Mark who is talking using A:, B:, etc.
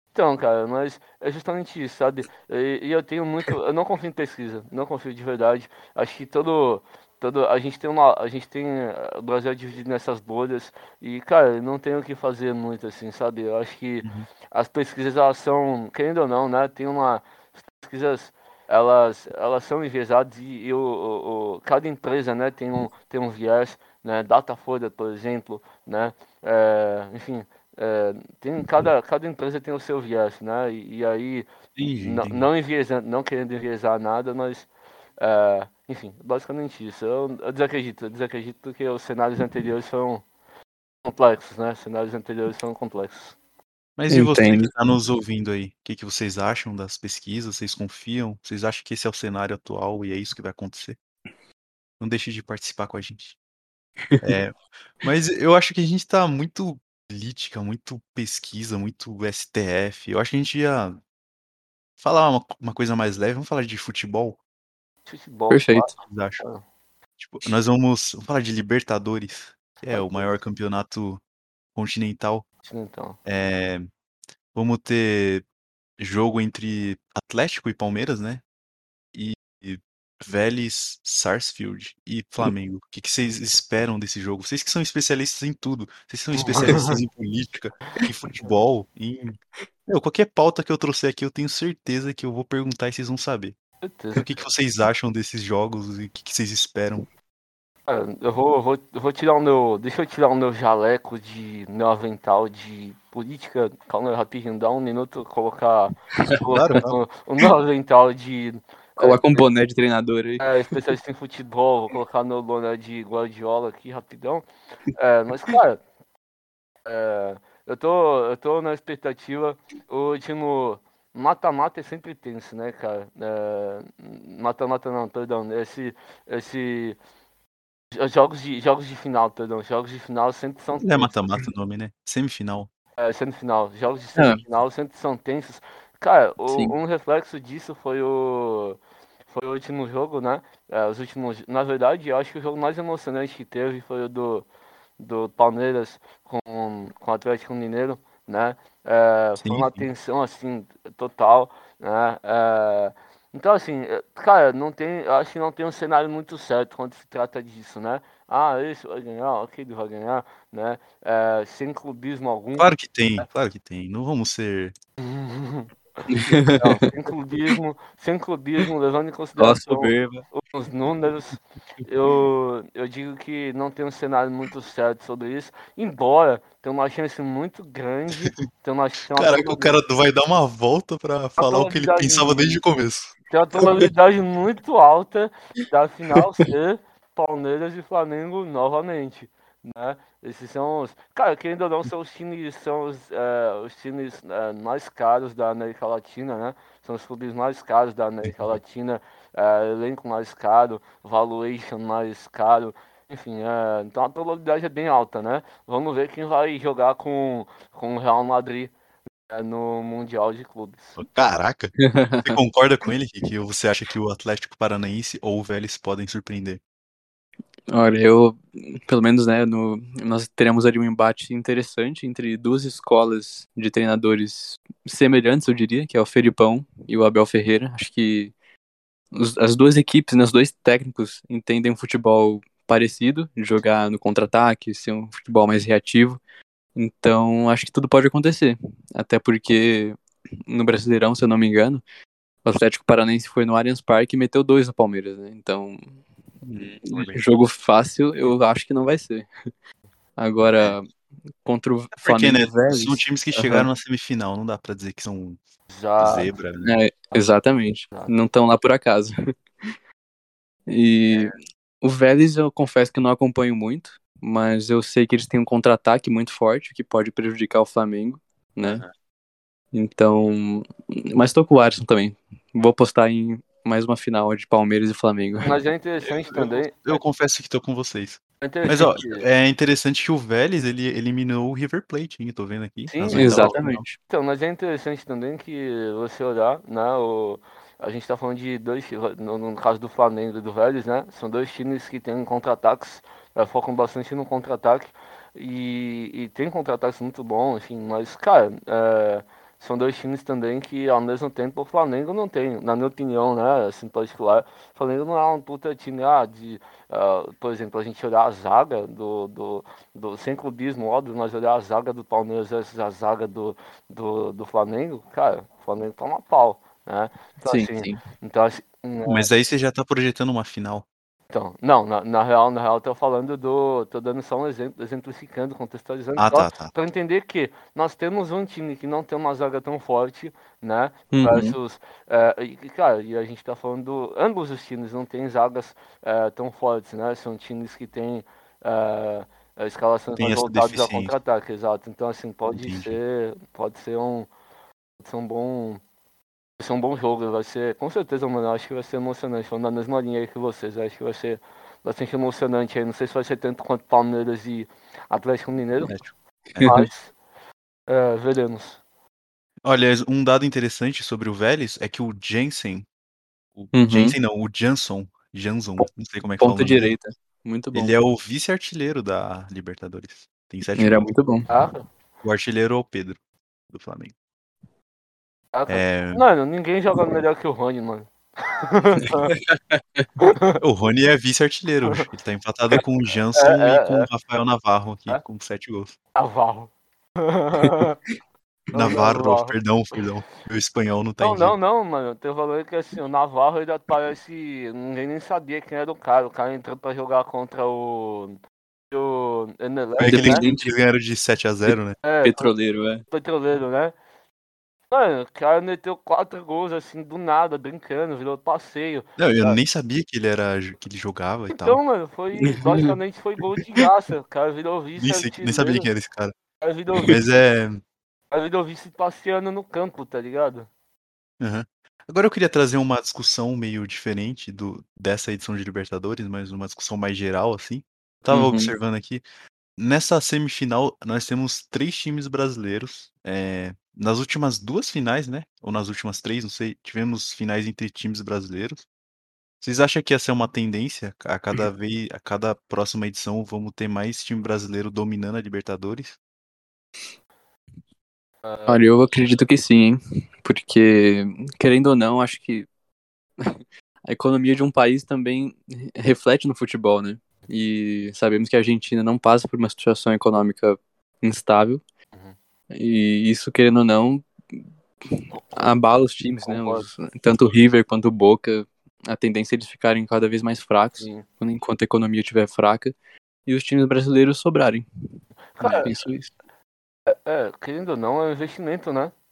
A: Então, cara, mas é justamente isso, sabe? E, e eu tenho muito. Eu não confio em pesquisa, não confio de verdade. Acho que todo. Todo, a gente tem uma. A gente tem. O Brasil é dividido nessas bolhas. E, cara, não tem o que fazer muito, assim, sabe? Eu acho que
B: Uhum.
A: as pesquisas, elas são, querendo ou não, né? Tem uma. As pesquisas, elas, elas são enviesadas e, e o, o, o- cada empresa, né, tem um, tem um viés né, Datafolha, por exemplo, né, é, enfim, é, tem cada, cada empresa tem o seu viés, né, e, e aí
B: Entendi,
A: não, não, enviesando, não querendo enviesar nada, mas é, enfim, basicamente isso. Eu, eu desacredito, eu desacredito porque os cenários anteriores são complexos, né? Cenários anteriores são complexos.
B: Mas e você que
C: Entendo.
B: está nos ouvindo aí? O que, que vocês acham das pesquisas? Vocês confiam? Vocês acham que esse é o cenário atual e é isso que vai acontecer? Não deixe de participar com a gente. É, mas eu acho que a gente tá muito política, muito pesquisa, muito STF. Eu acho que a gente ia falar uma, uma coisa mais leve. Vamos falar de futebol?
A: Futebol,
C: Perfeito.
A: claro,
B: O que vocês acham?
A: cara.
B: Tipo, nós vamos, vamos falar de Libertadores, que é o maior campeonato continental.
A: Então,
B: É, vamos ter jogo entre Atlético e Palmeiras, né? Vélez, Sarsfield e Flamengo. O que, que vocês esperam desse jogo? Vocês que são especialistas em tudo. Vocês são especialistas em política, em futebol, em. Meu, qualquer pauta que eu trouxer aqui, eu tenho certeza que eu vou perguntar e vocês vão saber.
A: Certeza.
B: O que, que vocês acham desses jogos e o que, que vocês esperam?
A: Eu vou, eu vou, eu vou tirar o meu. Deixa eu tirar o meu jaleco de meu avental de política. Calma aí, rapidinho, dá um minuto colocar, colocar
B: claro.
A: o, o meu avental de.
C: Coloca um boné de treinador aí.
A: É, especialista em futebol, vou colocar meu boné de Guardiola aqui rapidão. É, mas, cara, é, eu, tô, eu tô na expectativa. O último. Mata-mata é sempre tenso, né, cara? É, Mata-mata não, perdão. Esse. esse Jogos de, jogos de final, perdão. Jogos de final sempre são.
B: Não é mata-mata o nome, né? Semifinal.
A: É, semifinal. Jogos de semifinal sempre são tensos. Cara, o, um reflexo disso foi o. Foi o último jogo, né? É, os últimos. Na verdade, eu acho que o jogo mais emocionante que teve foi o do, do Palmeiras com, com o Atlético Mineiro, né? É, foi uma tensão assim, total, né? É, então, assim, é, cara, não tem, eu acho que não tem um cenário muito certo quando se trata disso, né? Ah, esse vai ganhar, aquele vai ganhar, né? É, sem clubismo algum.
B: Claro que tem, claro que tem. Não vamos ser.
A: Não, sem clubismo, sem clubismo, levando em consideração os números, eu, eu digo que não tem um cenário muito certo sobre isso, embora tenha uma chance muito grande, tem uma, tem uma,
B: Caraca, o cara vai dar uma volta pra falar o que ele pensava desde o começo.
A: tem uma probabilidade muito alta da final ser Palmeiras e Flamengo novamente, né? Esses são os. Cara, querendo ou não, são os times, são os, é, os times é, mais caros da América Latina, né? São os clubes mais caros da América Latina, é, elenco mais caro, valuation mais caro. Enfim, então a probabilidade é bem alta, né? Vamos ver quem vai jogar com, com o Real Madrid é, no Mundial de Clubes.
B: Caraca. Você concorda com ele, que você acha que o Atlético Paranaense ou o Vélez podem surpreender?
C: Olha, eu, pelo menos, né, no, nós teremos ali um embate interessante entre duas escolas de treinadores semelhantes, eu diria, que é o Felipão e o Abel Ferreira. Acho que os- as duas equipes, né, os dois técnicos entendem um futebol parecido, jogar no contra-ataque, ser um futebol mais reativo. Então, acho que tudo pode acontecer. Até porque no Brasileirão, se eu não me engano, o Atlético Paranaense foi no Allianz Parque e meteu dois no Palmeiras, né? Então. Jogo fácil eu acho que não vai ser. Agora, contra o
B: Porque,
C: Flamengo
B: né?
C: Vélez...
B: São times que chegaram na semifinal, não dá pra dizer que são
A: Já,
B: zebra, né?
C: É, exatamente.
A: Exato.
C: Não estão lá por acaso. E o Vélez eu confesso que eu não acompanho muito, mas eu sei que eles têm um contra-ataque muito forte que pode prejudicar o Flamengo, né?
B: Aham.
C: Então, mas tô com o Alisson também. Vou apostar em mais uma final de Palmeiras e Flamengo.
A: mas é interessante também.
B: Eu confesso que tô com vocês.
A: É
B: Mas, ó, é interessante que o Vélez, ele eliminou o River Plate, hein? Tô vendo aqui.
A: Sim,
B: final.
C: Exatamente.
A: Então, mas é interessante também que você olhar, né, o, a gente tá falando de dois, no, no caso do Flamengo e do Vélez, né, são dois times que têm contra-ataques, eh, focam bastante no contra-ataque, e, e tem contra-ataques muito bons, enfim, mas, cara, é, são dois times também que, ao mesmo tempo, o Flamengo não tem, na minha opinião, né, assim, particular, o Flamengo não é um puta time, ah, de, ah, por exemplo, a gente olhar a zaga do, do, do sem clubismo, óbvio, mas olhar a zaga do Palmeiras versus a zaga do, do, do Flamengo, cara, o Flamengo toma pau, né? Então,
C: Sim,
A: assim,
C: sim.
A: então, assim, né,
B: Mas aí você já tá projetando uma final.
A: Então, não, na, na real, na real, tô falando do, tô dando só um exemplo, exemplificando, contextualizando,
B: Ah, tá, tá.
A: para entender que nós temos um time que não tem uma zaga tão forte, né?
C: Uhum.
A: Versus, é, e, cara, e a gente tá falando, ambos os times não têm zagas é, tão fortes, né? São times que têm é, é, escalações mais voltadas a contra-ataque, exato. Então, assim, pode
B: Entendi.
A: ser, pode ser um, pode ser um bom, vai ser um bom jogo, vai ser, com certeza, mano, acho que vai ser emocionante, falando na mesma linha aí que vocês, acho que vai ser bastante emocionante aí, não sei se vai ser tanto quanto Palmeiras e Atlético Mineiro, mas é, veremos.
B: Olha, um dado interessante sobre o Vélez é que o Jensen, o
C: Uhum.
B: Jensen não, o Jansson, Jansson, não sei como é que fala o
C: Ponta
B: nome dele.
C: direita. Muito bom.
B: Ele é o vice-artilheiro da Libertadores. Tem sete
C: Ele é
B: gols.
C: muito bom.
A: Ah,
B: O artilheiro é o Pedro, do Flamengo.
A: Ah,
B: É,
A: Mano, ninguém joga melhor que o Rony, mano.
B: O Rony é vice-artilheiro. Ele tá empatado com o Janson
A: É, é,
B: e com o
A: é.
B: Rafael Navarro aqui,
A: É.
B: com sete gols.
A: Navarro. Não,
B: Navarro,
A: Navarro.
B: perdão, perdão. Meu espanhol não tá
A: Não, não, não, mano. Tem valor que assim, o Navarro ainda parece. Ninguém nem sabia quem era o cara. O cara entrou pra jogar contra o. O Emelec,
B: Foi aquele
A: né?
B: que eles ganharam de 7x0, né?
A: É,
C: Petroleiro, é.
A: petroleiro, né? Mano, o cara meteu quatro gols assim, do nada, brincando, virou passeio.
B: Não, eu nem sabia que ele era que ele jogava e tal.
A: Então, mano, foi. Basicamente foi gol de graça. O cara virou vice.
B: Nem, sei- nem sabia quem era esse cara.
A: O cara virou
B: Mas é.
A: o cara virou vice passeando no campo, tá ligado?
B: aham. Agora eu queria trazer uma discussão meio diferente do, dessa edição de Libertadores, mas uma discussão mais geral, assim. Tava
C: Uhum.
B: observando aqui. Nessa semifinal, nós temos três times brasileiros. é, nas últimas duas finais, né? Ou nas últimas três, não sei. Tivemos finais entre times brasileiros. Vocês acham que essa é uma tendência? A cada vez, a cada próxima edição, vamos ter mais time brasileiro dominando a Libertadores?
C: Olha, eu acredito que sim, hein? Porque, querendo ou não, acho que a economia de um país também reflete no futebol, né? E sabemos que a Argentina não passa por uma situação econômica instável. E isso, querendo ou não, abala os times, né? Os- tanto o River quanto o Boca, a tendência é eles ficarem cada vez mais fracos
A: sim.
C: enquanto a economia estiver fraca e os times brasileiros sobrarem.
A: Cara,
C: Eu penso isso.
A: é, querendo ou não, é um investimento, né?